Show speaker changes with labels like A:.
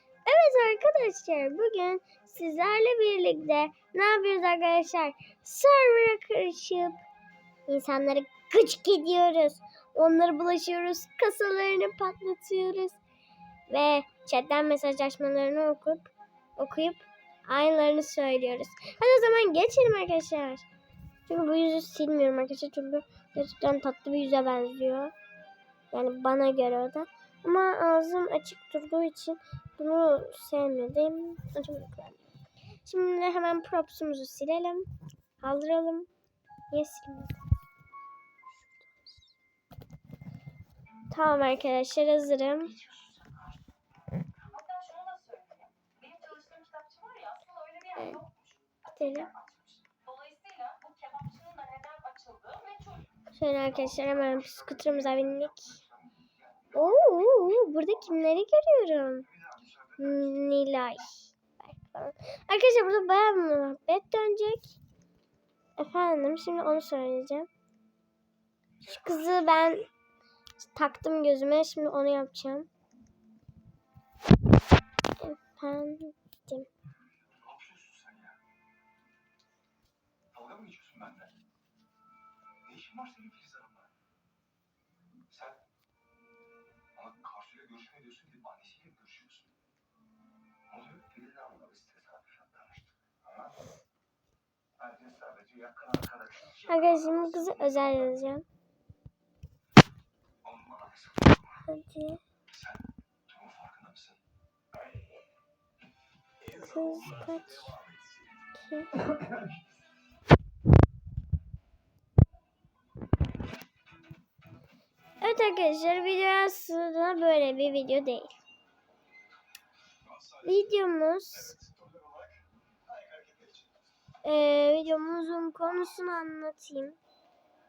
A: Evet arkadaşlar bugün sizlerle birlikte ne yapıyoruz arkadaşlar? Server'a karışıp insanları gıcık ediyoruz. Onları bulaşıyoruz, kasalarını patlatıyoruz. Ve chatten mesajlaşmalarını okup okuyup aynılarını söylüyoruz. Hadi o zaman geçelim arkadaşlar. Çünkü bu yüzü silmiyorum arkadaşlar. Çünkü gerçekten tatlı bir yüze benziyor. Yani bana göre da. Ama ağzım açık durduğu için bunu sevmedim. Şimdi hemen propsumuzu silelim. Kaldıralım. Niye silmedim? Tamam arkadaşlar hazırım.
B: Hatta şunu
A: Şöyle arkadaşlar hemen scooter'ımıza bindik. Oo, burada kimleri görüyorum? Nilay. Arkadaşlar burada bayağı muhabbet dönecek. Efendim şimdi onu söyleyeceğim. Şu kızı ben taktım gözüme. Şimdi onu yapacağım. Efendim.
C: Dalga mı geçiyorsun benden? İşin var senin Filiz Hanım'la? Sen bana karşıyla görüşme diyorsun gidip annesiyle mi görüşüyorsun? Ne oluyor? Filiz Hanım'la biz tesadüfen tanıştık. Ama herkes sadece yakın arkadaş.
A: Arkadaşlar şimdi bu kızı özel yazacağım.
C: Oğlum bana var.
A: Hadi.
C: Sen durumun farkında mısın?
A: Kız kaç? Ki? arkadaşlar video aslında böyle bir video değil. Videomuz eee videomuzun konusunu anlatayım.